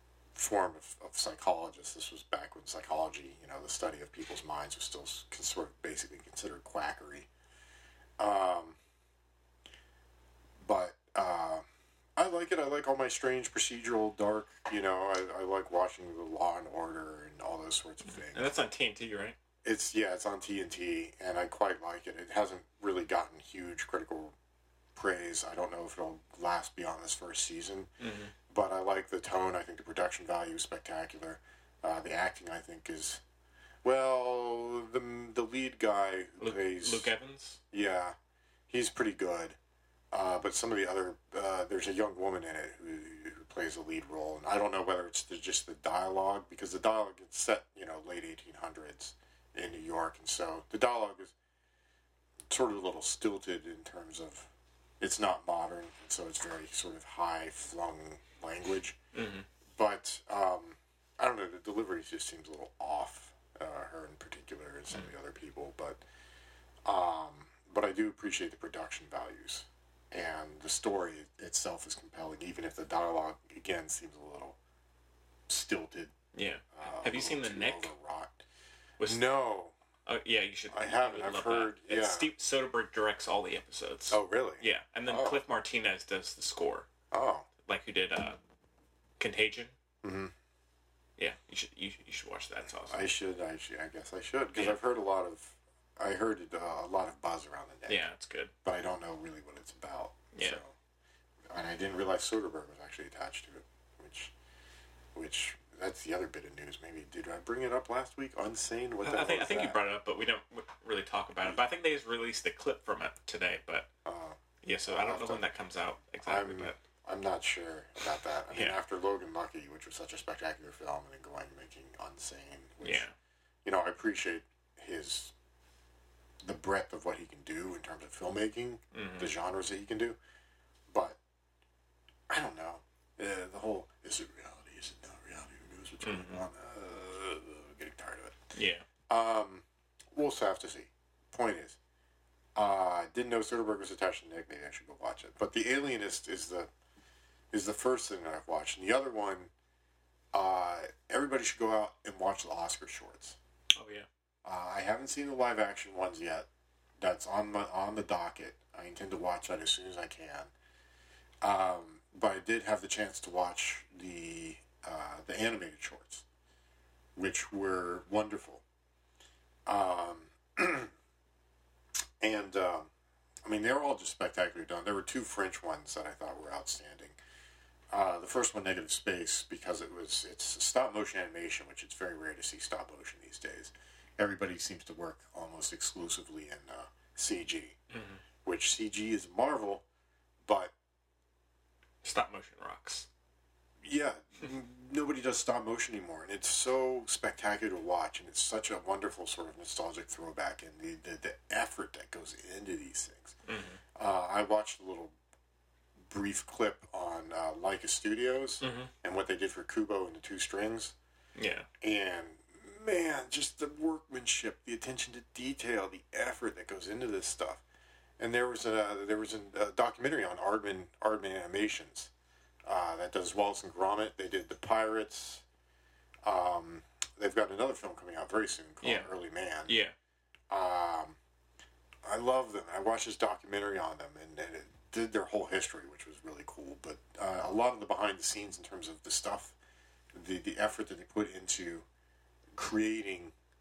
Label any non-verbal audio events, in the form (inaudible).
form of, of psychologist. This was back when psychology, you know, the study of people's minds was still s- sort of basically considered quackery. Um, but uh, I like it. I like all my strange procedural dark. You know, I, I like watching the Law and Order and all those sorts of things. and that's on TNT, right? It's yeah, it's on TNT, and I quite like it. It hasn't really gotten huge critical praise. I don't know if it'll last beyond this first season, but I like the tone. I think the production value is spectacular. Uh, the acting, I think, is well. The the lead guy who Luke, plays Luke Evans. yeah, he's pretty good. Uh, but some of the other, uh, there's a young woman in it who, who plays the lead role, and I don't know whether it's the, just the dialogue because the dialogue is set, you know, late 1800s in New York, and so the dialogue is sort of a little stilted in terms of it's not modern, and so it's very sort of high flung language. But um, I don't know, the delivery just seems a little off. Uh, her in particular, and some of the other people, but um, but I do appreciate the production values, and the story itself is compelling, even if the dialogue again seems a little stilted. Yeah. uh, a have you little seen the too Nick? overwrought. Was- no. Oh yeah, you should. I you haven't. would I've love heard- That. yeah. It's Steve Soderbergh directs all the episodes. Oh really? Yeah, and then Oh. Cliff Martinez does the score, Oh. like who did uh, Contagion. Mhm. Yeah, you should you, should- you should watch that. It's awesome. I should. I should. I guess I should because Yeah. I've heard a lot of. I heard it, uh, a lot of buzz around the net, yeah, it's good. but I don't know really what it's about. Yeah. So, and I didn't realize Soderbergh was actually attached to it, which, which that's the other bit of news. Maybe did I bring it up last week? Unsane. What the I think hell I is think you that? brought it up, but we don't w- really talk about it. But I think they just released the clip from it today. But Uh, yeah, so I I'll don't know have when to- that comes out exactly. I'm, But I'm not sure about that. I mean, Yeah. after Logan Lucky, which was such a spectacular film, and then going and making Unsane, which, yeah, you know, I appreciate his, the breadth of what he can do in terms of filmmaking, the genres that he can do, but I don't know. Uh, the whole, is it reality? Is it not reality? Who knows what's going on? Uh, I'm getting tired of it. yeah, Um, we'll still have to see. Point is, uh, didn't know Soderbergh was attached to Nick. Maybe I should go watch it. But The Alienist is the is the first thing that I've watched, and the other one, uh, everybody should go out and watch the Oscar shorts. oh yeah, Uh, I haven't seen the live action ones yet. That's on my on the docket. I intend to watch that as soon as I can. Um, but I did have the chance to watch the uh, the animated shorts, which were wonderful. Um, (clears throat) and um, I mean, they were all just spectacularly done. There were two French ones that I thought were outstanding. Uh, the first one, Negative Space, because it was it's stop motion animation, which it's very rare to see stop motion these days. Everybody seems to work almost exclusively in uh, CG, which CG is Marvel, but Stop motion rocks. yeah, n- nobody does stop motion anymore, and it's so spectacular to watch, and it's such a wonderful sort of nostalgic throwback, and the the, the effort that goes into these things. Uh, I watched a little brief clip on uh, Leica Studios and what they did for Kubo and the Two Strings, Yeah. and man, just the workmanship, the attention to detail, the effort that goes into this stuff. And there was a there was a, a documentary on Aardman Aardman Animations uh, that does Wallace and Gromit. They did The Pirates. Um, they've got another film coming out very soon called Yeah. Early Man. Yeah. Um, I love them. I watched this documentary on them, and, and it did their whole history, which was really cool. But uh, a lot of the behind the scenes in terms of the stuff, the the effort that they put into creating,